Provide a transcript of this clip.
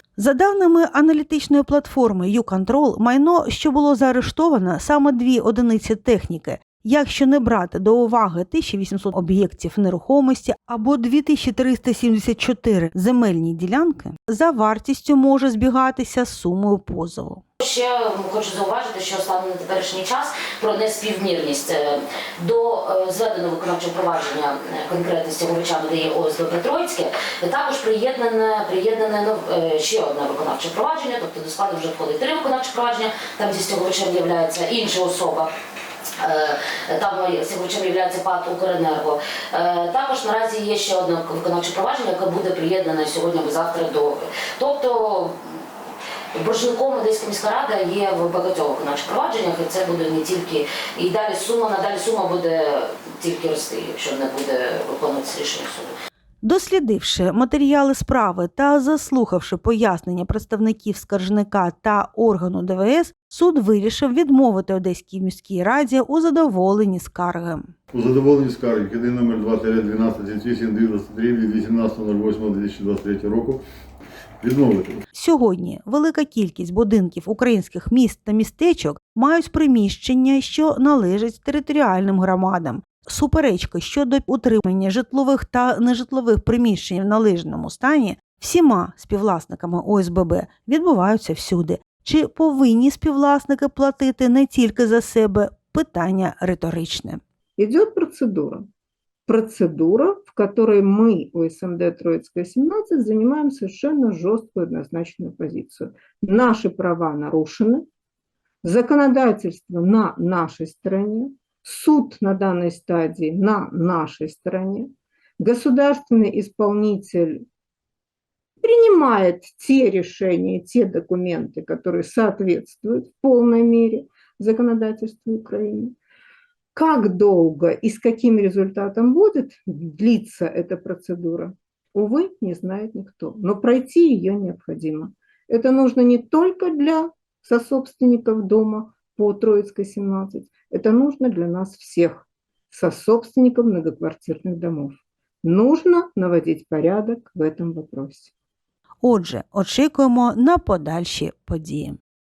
За даними аналітичної платформи YouControl, майно, що було заарештовано, саме дві одиниці техніки. Якщо не брати до уваги 1800 об'єктів нерухомості або 2374 земельні ділянки, за вартістю може збігатися сумою позову. Ще хочу зауважити, що станом на теперішній час про неспівмірність е, до е, зведеного виконавчого провадження е, конкретно стягувача надає ОСББ Троїцьке, також приєднане приєднане е, ще одне виконавче провадження, тобто до складу вже входить три виконавчі провадження, там зі стягувачем є інша особа. Е, Там стягувачем є ПАД «Укренерго». Е, Також наразі є ще одне виконавче провадження, яке буде приєднане сьогодні або завтра до. Тобто Боржником Одеська міська рада є в багатьох виконавчих провадженнях, і це буде не тільки і далі сума, надалі сума буде тільки рости, якщо не буде виконуватися рішення суду. Дослідивши матеріали справи та заслухавши пояснення представників скаржника та органу ДВС, суд вирішив відмовити Одеській міській раді у задоволенні скарги. У задоволенні скарги єдиний номер 2 12 від 18.23 від 18.08.2023 року відмовити. Сьогодні велика кількість будинків українських міст та містечок мають приміщення, що належать територіальним громадам. Суперечки щодо утримання житлових та нежитлових приміщень в належному стані всіма співвласниками ОСББ відбуваються всюди. Чи повинні співвласники платити не тільки за себе? Питання риторичне. Идет процедура. Процедура, в которой мы, ОСМД Троицкая 17, занимаем совершенно жесткую однозначную позицию. Наши права нарушены, законодательство на нашей стороне, суд на данной стадии на нашей стороне, государственный исполнитель принимает те решения, те документы, которые соответствуют в полной мере законодательству Украины. Как долго и с каким результатом будет длиться эта процедура, увы, не знает никто. Но пройти ее необходимо. Это нужно не только для сособственников дома по Троицкой 17, это нужно для нас всех, со собственником многоквартирных домов. Нужно наводить порядок в этом вопросе. Отже, очікуємо на подальші події.